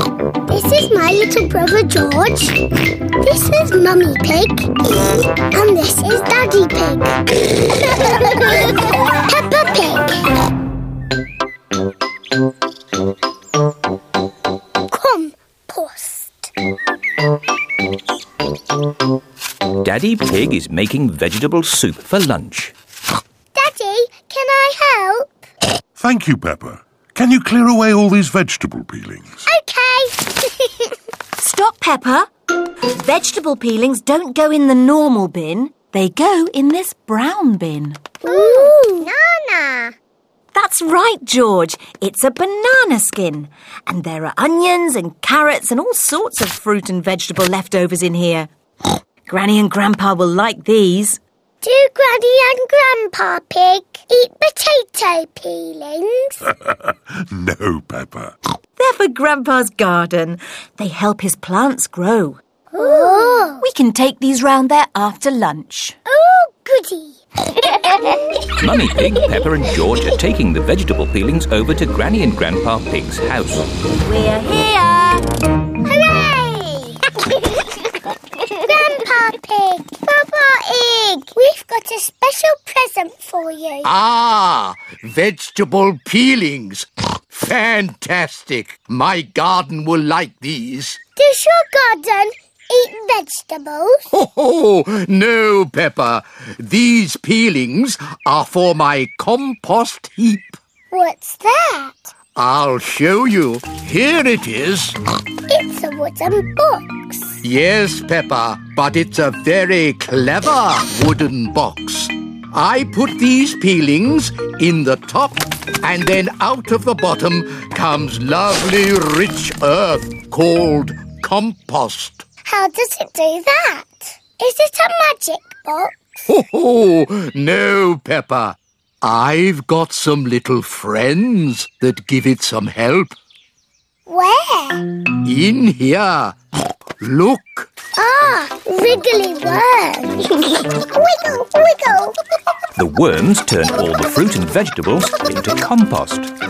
little brother George. This is Mummy Pig. And this is Daddy Pig. Peppa Pig. Compost. Daddy Pig is making vegetable soup for lunch. Daddy, can I help? Thank you, Pepper. Can you clear away all these vegetable peelings? Okay. Stop, Pepper. Vegetable peelings don't go in the normal bin. They go in this brown bin. Ooh. Nana. That's right, George. It's a banana skin. And there are onions and carrots and all sorts of fruit and vegetable leftovers in here. Granny and Grandpa will like these. Do Granny and Grandpa Pig eat potato peelings? No, Pepper. They're for Grandpa's garden. They help his plants grow. Ooh. We can take these round there after lunch. Ooh, Oh, goody. Mummy Pig, Pepper, and George are taking the vegetable peelings over to Granny and Grandpa Pig's house. We're here. Hooray! Grandpa Pig, Papa Pig, we've got a special present for you. Ah, vegetable peelings. Fantastic. My garden will like these. Does your garden eat vegetables? Oh, oh, no, Pepper. These peelings are for my compost heap. What's that? I'll show you. Here it is. It's a wooden box. Yes, Peppa, but it's a very clever wooden box. I put these peelings in the top, and then out of the bottom comes lovely rich earth called compost. How does it do that? Is it a magic box? Oh, no, Peppa. I've got some little friends that give it some help. Where? In here. Look. Ah, wriggly worm. wiggle, wiggle. The worms turn all the fruit and vegetables into compost.